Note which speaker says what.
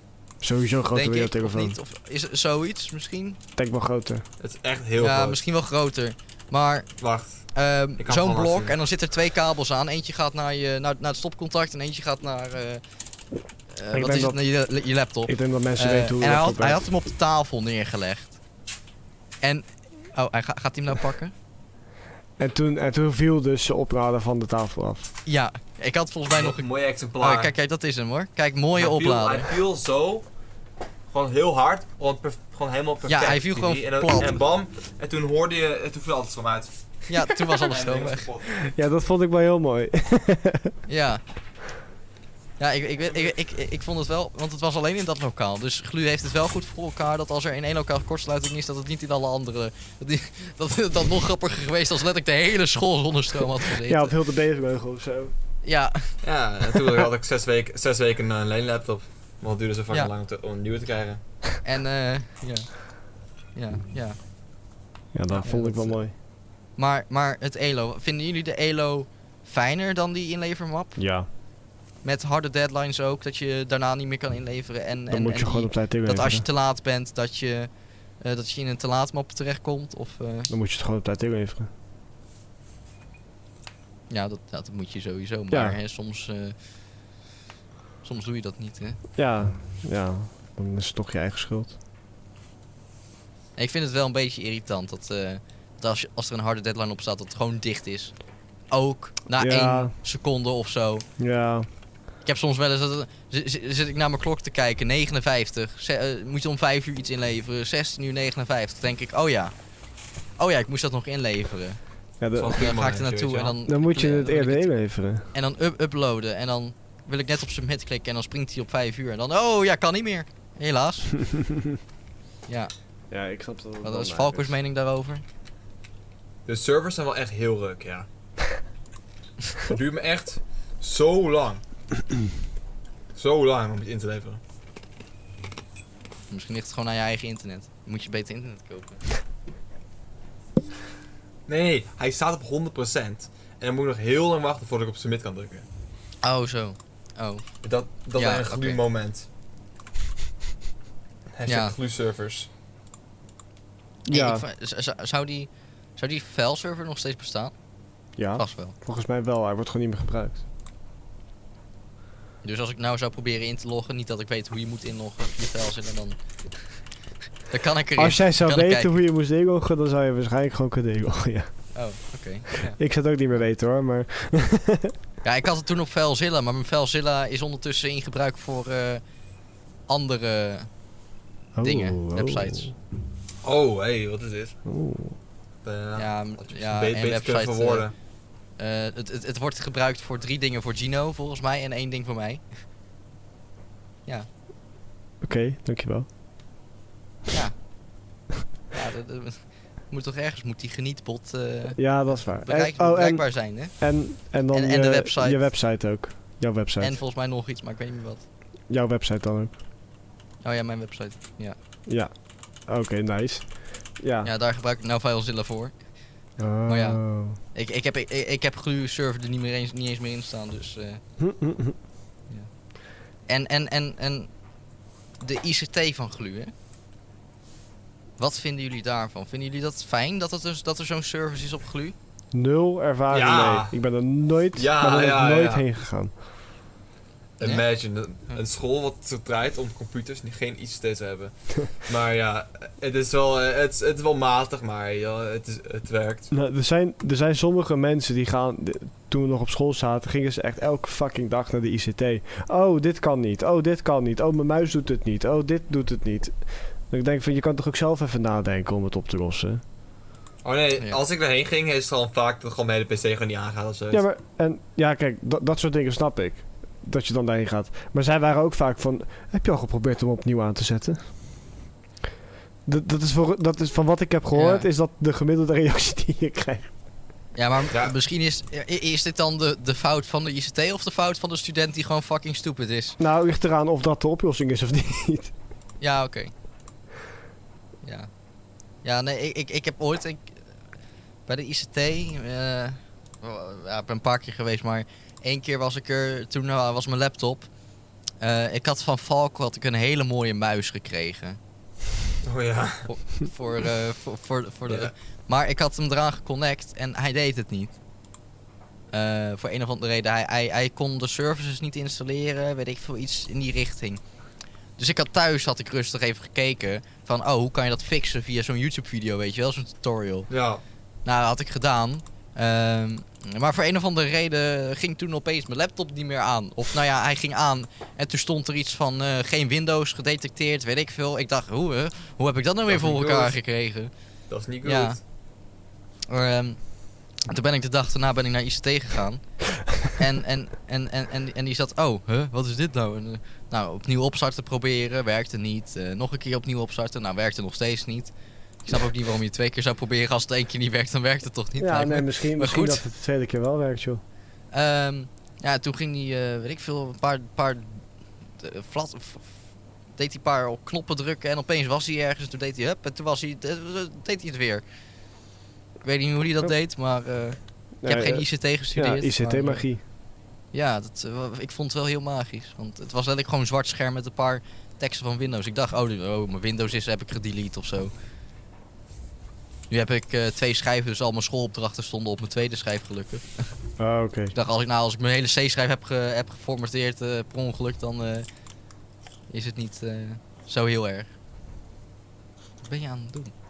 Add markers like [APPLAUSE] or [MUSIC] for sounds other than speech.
Speaker 1: Sowieso groter
Speaker 2: denk
Speaker 1: dan jouw
Speaker 2: ik, of
Speaker 1: telefoon.
Speaker 2: niet? Of is het zoiets misschien?
Speaker 1: Denk wel groter.
Speaker 3: Het is echt heel
Speaker 2: ja,
Speaker 3: groot.
Speaker 2: misschien wel groter. Maar
Speaker 3: Wacht.
Speaker 2: Ehm,
Speaker 3: Ik kan
Speaker 2: Zo'n
Speaker 3: gewoon
Speaker 2: blok
Speaker 3: laten zien.
Speaker 2: en dan zitten er twee kabels aan. Eentje gaat naar, je, naar, naar het stopcontact en eentje gaat naar, eh, eh,
Speaker 1: denk
Speaker 2: wat is
Speaker 1: dat-
Speaker 2: het, naar je, je laptop.
Speaker 1: Ik denk dat mensen
Speaker 2: Eh,
Speaker 1: weten hoe
Speaker 2: en hij
Speaker 1: dat
Speaker 2: had, hij
Speaker 1: gebeurt.
Speaker 2: had hem op de tafel neergelegd. En, oh, hij ga- gaat hij hem nou pakken?
Speaker 1: En toen, en toen viel dus de oplader van de tafel af.
Speaker 2: Ja, ik had volgens mij nog een...
Speaker 3: mooie
Speaker 2: Oh,
Speaker 3: exemplaar.
Speaker 2: kijk, kijk, dat is hem hoor. Kijk, mooie
Speaker 3: Hij viel-
Speaker 2: oplader.
Speaker 3: Hij viel zo, gewoon heel hard, gewoon, perf- gewoon helemaal perfect.
Speaker 2: Ja, hij viel
Speaker 3: die
Speaker 2: gewoon
Speaker 3: drie. en, dan-
Speaker 2: plat.
Speaker 3: en bam, en toen hoorde je, en toen viel alles van uit.
Speaker 2: Ja, toen
Speaker 3: [LAUGHS]
Speaker 2: was alles
Speaker 3: En het
Speaker 2: zo
Speaker 3: ding was
Speaker 2: weg.
Speaker 3: kapot.
Speaker 1: Ja, dat vond ik wel heel mooi.
Speaker 2: Ja. Ja, ik, ik, weet- ik, ik, ik, ik vond het wel, want het was alleen in dat lokaal. Dus Glu heeft het wel goed voor elkaar dat als er in één lokaal kortsluiting is, dat het niet in alle andere. Dat die- [LAUGHS] dat het dan nog grappiger geweest als letterlijk de hele school zonder stroom had gezeten.
Speaker 1: Ja, op heel de Beverbeugel of zo.
Speaker 2: ja,
Speaker 3: Ja, en toen had ik zes, week, zes weken een leenlaptop. Want het duurde zo fucking
Speaker 2: Ja.
Speaker 3: lang om, te, om een nieuwe te krijgen.
Speaker 2: en eh, ja. Ja, ja.
Speaker 1: Ja, dat eh,
Speaker 2: Ja,
Speaker 1: vond
Speaker 2: ja,
Speaker 1: ik wel
Speaker 2: dat,
Speaker 1: mooi.
Speaker 2: Maar, maar het ELO, vinden jullie de ELO fijner dan die inlevermap?
Speaker 1: Ja,
Speaker 2: Met harde deadlines ook, dat je daarna niet meer kan inleveren. En,
Speaker 1: dan
Speaker 2: en,
Speaker 1: moet
Speaker 2: en
Speaker 1: je gewoon
Speaker 2: die-
Speaker 1: op tijd
Speaker 2: dat als je
Speaker 1: inleveren.
Speaker 2: te laat bent, dat je, eh, dat je in een te laat map terechtkomt. Of, eh,
Speaker 1: Dan moet je het gewoon op tijd inleveren.
Speaker 2: ja, dat, dat moet je sowieso.
Speaker 1: Ja.
Speaker 2: Maar hè, soms, eh, soms doe je dat niet. Hè.
Speaker 1: Ja, ja. Dan is het toch je eigen schuld.
Speaker 2: En ik vind het wel een beetje irritant dat, eh, dat als, je- als er een harde deadline op staat, dat het gewoon dicht is. Ook na
Speaker 1: Ja.
Speaker 2: één seconde of zo.
Speaker 1: Ja,
Speaker 2: Ik heb soms wel eens dat. zi- zi- Zit ik naar mijn klok te kijken, 59. Ze- eh, moet je om 5 uur iets inleveren? 16 uur 59. denk ik, oh ja. Oh ja, ik moest dat nog inleveren.
Speaker 1: ja de-
Speaker 2: Dan
Speaker 3: Zoals-
Speaker 2: ga ik
Speaker 3: momentje,
Speaker 2: er naartoe
Speaker 3: weet
Speaker 2: en
Speaker 3: je
Speaker 2: dan.
Speaker 1: dan moet je
Speaker 2: eh,
Speaker 1: het
Speaker 2: wil ik
Speaker 1: eerder inleveren.
Speaker 2: En dan up- uploaden. En dan wil ik net op submit klikken en dan springt hij op 5 uur. En dan, oh ja, kan niet meer.
Speaker 1: [LAUGHS]
Speaker 2: Helaas. ja,
Speaker 1: Ja, ik snap dat.
Speaker 2: wat is Valko's mening daarover?
Speaker 3: De servers zijn wel echt heel ruk,
Speaker 2: [LAUGHS]
Speaker 3: ja. het duurt me echt zo lang. zo lang om het in te leveren.
Speaker 2: Misschien ligt het gewoon aan je eigen internet. Dan moet je beter internet kopen.
Speaker 3: Nee, hij staat op 100%. En dan moet ik nog heel lang wachten voordat ik op submit kan drukken.
Speaker 2: Oh, zo. Oh.
Speaker 3: Dat, dat
Speaker 2: Ja,
Speaker 3: is een
Speaker 2: oké.
Speaker 3: glu-moment. Hashtag
Speaker 2: Ja.
Speaker 3: glu-servers.
Speaker 2: Ja.
Speaker 1: Ja,
Speaker 2: zou die. Zou die file-server nog steeds bestaan?
Speaker 1: ja,
Speaker 2: Vast wel.
Speaker 1: volgens mij wel. Hij wordt gewoon niet meer gebruikt.
Speaker 2: Dus als ik nou zou proberen in te loggen, niet dat ik weet hoe je moet inloggen via vuilzin, dan. Dan kan ik erin.
Speaker 1: Als jij zou
Speaker 2: kan ik
Speaker 1: weten
Speaker 2: kijken.
Speaker 1: hoe je moest degoggen, dan zou je waarschijnlijk gewoon kunnen degoggen. Ja.
Speaker 2: Oh, oké. Ja.
Speaker 1: Ik zou het ook niet meer weten hoor, maar
Speaker 2: Ja, ik had het toen op Velzilla, maar mijn Velzilla is ondertussen in gebruik voor eh, andere
Speaker 1: Oh,
Speaker 2: dingen,
Speaker 1: oh.
Speaker 2: websites.
Speaker 3: Oh, hey, wat is dit?
Speaker 1: Oeh.
Speaker 3: Eh,
Speaker 2: Ja, m-
Speaker 3: had je
Speaker 2: ja
Speaker 3: be-
Speaker 2: en
Speaker 3: beter kunnen
Speaker 2: website. eh,
Speaker 3: verwoorden.
Speaker 2: eh, het, het, het wordt gebruikt voor drie dingen voor Gino, volgens mij, en één ding voor mij.
Speaker 1: Oké, dankjewel.
Speaker 2: Ja. ja, dat, dat- moet toch ergens, moet die genietbot eh
Speaker 1: Ja, dat is waar.
Speaker 2: bereik-
Speaker 1: en, oh, en,
Speaker 2: bereikbaar zijn, hè?
Speaker 1: en, en dan
Speaker 2: En- en de
Speaker 1: je,
Speaker 2: website.
Speaker 1: je website ook. Jouw website.
Speaker 2: En volgens mij nog iets, maar ik weet niet meer wat.
Speaker 1: Jouw website dan ook.
Speaker 2: Oh ja, mijn website. Ja,
Speaker 1: Ja. Oké, nice. Ja.
Speaker 2: ja daar gebruik ik nou Velzilla voor.
Speaker 1: Oh.
Speaker 2: maar ja. Ik, ik heb, ik, ik heb Glu server er niet, meer eens, niet eens meer in staan, dus... eh,
Speaker 1: Hm, hm, hm.
Speaker 2: en, en, en, en de ICT van Glu, hè? Wat vinden jullie daarvan? Vinden jullie dat fijn dat, het dus, dat er zo'n service is op Glu?
Speaker 1: Nul ervaring
Speaker 3: Ja.
Speaker 1: mee. Ik ben er nooit,
Speaker 3: Ja,
Speaker 1: ben er
Speaker 3: ja,
Speaker 1: nooit
Speaker 3: ja.
Speaker 1: heen gegaan.
Speaker 2: Ja.
Speaker 3: Imagine, een-
Speaker 2: Hm.
Speaker 3: een school wat zich draait om computers die geen ICT
Speaker 2: [LAUGHS]
Speaker 3: te hebben. maar ja, het is wel, eh, het is, het is wel matig, maar ja, het, is, het werkt.
Speaker 1: Nou, er, zijn, er zijn sommige mensen die gaan. de- Toen we nog op school zaten, gingen ze echt elke fucking dag naar de ICT. Oh, dit kan niet. Oh, dit kan niet. Oh, mijn muis doet het niet. Oh, dit doet het niet. Dan denk ik van, je kan toch ook zelf even nadenken om het op te lossen.
Speaker 3: Oh nee,
Speaker 2: Ja.
Speaker 3: als ik daarheen ging, is het gewoon vaak dat gewoon mijn hele PC gewoon niet aangaat of zo.
Speaker 1: Ja, maar en, ja, kijk, dat- dat soort dingen snap ik. Dat je dan daarheen gaat. Maar zij waren ook vaak van, heb je al geprobeerd om opnieuw aan te zetten? Dat, dat, is, voor, dat is van wat ik heb gehoord,
Speaker 2: Ja.
Speaker 1: is dat de gemiddelde reactie die je krijgt.
Speaker 2: Ja, maar
Speaker 3: Ja.
Speaker 2: misschien is, i- is dit dan de, de fout van de ICT of de fout van de student die gewoon fucking stupid is?
Speaker 1: Nou, ligt eraan of dat de oplossing is of niet.
Speaker 2: Ja, oké. Ja. Ja, nee, ik, ik, ik heb ooit ik, bij de ICT. eh, w- ja, ik ben een paar keer geweest, maar één keer was ik er. Toen eh, was mijn laptop. Eh, ik had van Falco had ik een hele mooie muis gekregen.
Speaker 3: Oh ja.
Speaker 2: Voor, voor, eh, voor, voor, voor de,
Speaker 3: Ja.
Speaker 2: Maar ik had hem eraan geconnect en hij deed het niet. Eh, voor een of andere reden. Hij, hij, hij kon de services niet installeren, weet ik veel, iets in die richting. Dus ik had thuis had ik rustig even gekeken van, oh, hoe kan je dat fixen via zo'n YouTube-video, weet je wel, zo'n tutorial.
Speaker 3: Ja,
Speaker 2: Nou, dat had ik gedaan. Ehm, maar voor een of andere reden ging toen opeens mijn laptop niet meer aan. Of nou ja, hij ging aan en toen stond er iets van eh, geen Windows gedetecteerd, weet ik veel. Ik dacht, hoe, hè? hoe heb ik dat nou weer
Speaker 3: Dat
Speaker 2: voor
Speaker 3: vind ik
Speaker 2: elkaar
Speaker 3: goed.
Speaker 2: gekregen?
Speaker 3: dat is niet goed.
Speaker 2: Ja. Ehm, en toen ben ik de dag daarna ben ik naar ICT gegaan. en, en, en, en, en, en die zat, oh, huh, wat is dit nou? En, eh, nou, opnieuw opstarten proberen, werkte niet. Eh, nog een keer opnieuw opstarten, nou, werkte nog steeds niet. Ik snap ook niet waarom je het twee keer zou proberen. Als het één keer niet werkt, dan werkt het toch niet.
Speaker 1: ja,
Speaker 2: lijkt me.
Speaker 1: nee, misschien, misschien
Speaker 2: goed.
Speaker 1: dat het de tweede keer wel werkt, joh.
Speaker 2: Ehm, ja, toen ging hij, eh, weet ik veel, een paar, paar eh, flat, f- f- deed hij een paar op knoppen drukken en opeens was hij ergens. Toen deed hij, hup, en toen was hij, eh, deed hij het weer. Ik weet niet hoe hij dat
Speaker 1: Oh.
Speaker 2: deed, maar eh, ik heb geen ICT
Speaker 1: Ja,
Speaker 2: gestudeerd. maar, eh,
Speaker 1: ICT-magie.
Speaker 2: Ja, dat, eh, wa- ik vond het wel heel magisch. Want het was eigenlijk gewoon een zwart scherm met een paar teksten van Windows. Ik dacht, oh, dit- oh mijn Windows is, heb ik gedelete of zo. Nu heb ik eh, twee schijven, dus al mijn schoolopdrachten stonden op mijn tweede schijf gelukkig.
Speaker 1: Ah, oké.
Speaker 2: Ik dacht, als ik, nou, als ik mijn hele C-schijf heb, ge- heb geformateerd eh, per ongeluk, dan eh, is het niet eh, zo heel erg. Wat ben je aan het doen?